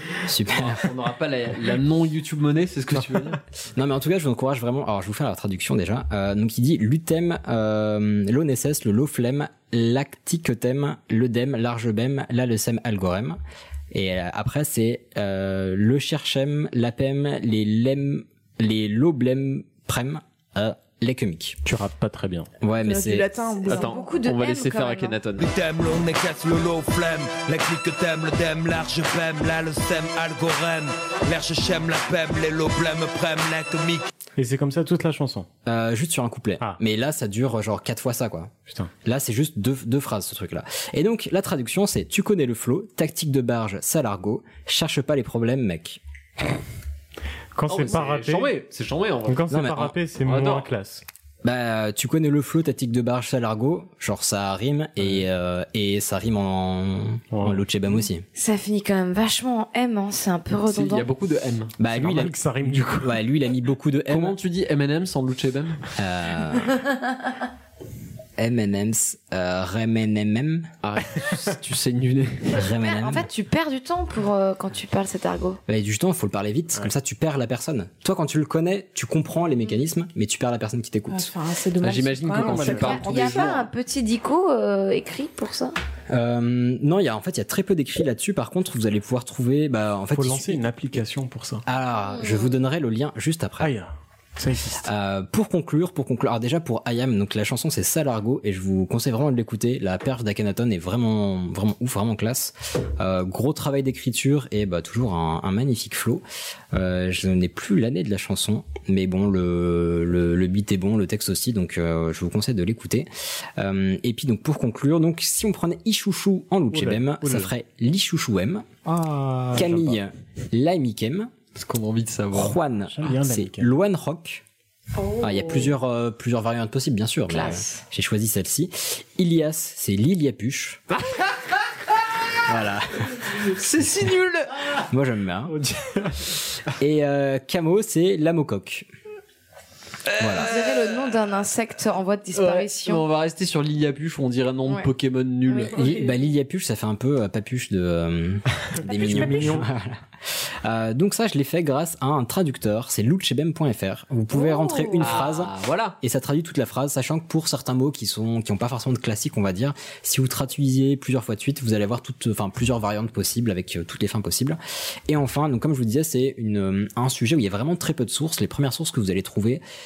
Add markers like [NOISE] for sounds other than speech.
Super. Ah, On n'aura pas la, la non-YouTube monnaie, c'est ce que tu veux dire Non, mais en tout cas, je vous encourage vraiment. Alors, je vous fais la traduction déjà. Euh, donc, il dit l'utem, euh, l'onss, le loflem, l'actiquetem, l'œdem, l'argebem, l'alesem, algorem. Et euh, après, c'est euh, le cherchem, l'apem, les lem, les loblem, prem, euh, les comiques. tu rappes pas très bien. Ouais, mais du c'est. latin, au bout d'un Attends, beaucoup de on va M laisser quand faire même, hein. Akhenaton. Les thèmes, l'on éclate le lot, flemme. La clique t'aime, le dème, large bème, la le sème, algorème. L'erche chème, la pème, les lots blême, prème, l'incomique. Et c'est comme ça toute la chanson. Euh, juste sur un couplet. Ah. Mais là, ça dure genre quatre fois ça, quoi. Putain. Là, c'est juste deux, deux phrases, ce truc-là. Et donc, la traduction, c'est Tu connais le flow, tactique de barge, salargo, cherche pas les problèmes, mec. Quand Oh, mais c'est pas rappé. Oh, chambé, C'est chambé, en vrai. Quand Non, c'est mais pas en- rappé, c'est Ah, moins non. classe. Bah, tu connais le flow tactique de barge salargo, genre ça rime et euh, et ça rime en, en Locebam aussi. Ça finit quand même vachement en M, hein, c'est un peu C'est- redondant. Il y a beaucoup de M. Bah lui il a ça rime du coup. Ouais, lui il a mis beaucoup de M. Comment tu dis M&M sans Lucebem Euh, M&M's, euh, Remenemem. [LAUGHS] Ah [LAUGHS] tu saignes du nez. En fait, tu perds du temps pour euh, quand tu parles cet argot. Mais du temps, faut le parler vite, comme ça tu perds la personne. Toi, quand tu le connais, tu comprends les mécanismes, mais tu perds la personne qui t'écoute. Enfin, c'est dommage. Ah, j'imagine que Ouais, quand on tu va le parles faire. tous Il y a les jours- pas un petit dico euh, écrit pour ça Euh, non, il y a en fait il y a très peu d'écrits là-dessus. Par contre, vous allez pouvoir trouver. Bah en fait, Faut il lancer suffit- une application pour ça. Ah, je vous donnerai le lien juste après. Aïe, ça existe. Euh, pour conclure, pour conclure, alors déjà pour IAM, donc la chanson c'est Salargo et je vous conseille vraiment de l'écouter. La perf d'Akhenaton est vraiment, vraiment ouf, vraiment classe. Euh, gros travail d'écriture et bah toujours un, un magnifique flow. Euh, je n'ai plus l'année de la chanson, mais bon le, le le beat est bon, le texte aussi, donc euh, je vous conseille de l'écouter. Euh, et puis donc pour conclure, donc si on prenait Ichouchou en Louchebem, Oula, oula. ça ferait Lichouchouem, Ah, Camille Laimikem, Ce qu'on a envie de savoir. Juan, J'aime bien c'est Laimikem. Luan Rock. Ah, il y a plusieurs, euh, plusieurs variantes possibles, bien sûr. mais, Classe. euh, J'ai choisi celle-ci. Ilias, c'est Lilia Puche. voilà. C'est si nul. Moi, j'aime bien. Oh, Dieu. Et euh, Camo, c'est Lamocoque. On dirait le nom d'un insecte en voie de Mais disparition. on va rester sur Liliapuche, on dirait nom Ouais. de Pokémon nul. Li- bah, Lilia Puche, ça fait un peu euh, papuche de, [LAUGHS] euh, des mignons. Voilà. Euh, donc ça, je l'ai fait grâce à un traducteur. C'est lookchebem.fr. Vous pouvez rentrer une phrase. Oh. Ah, voilà. et ça traduit toute la phrase, sachant que pour certains mots qui sont qui n'ont pas forcément de classique, on va dire, si vous traduisez plusieurs fois de suite, vous allez avoir toutes, enfin plusieurs variantes possibles avec euh, toutes les fins possibles. Et enfin, donc comme je vous disais, c'est une euh, un sujet où il y a vraiment très peu de sources. Les premières sources que vous allez trouver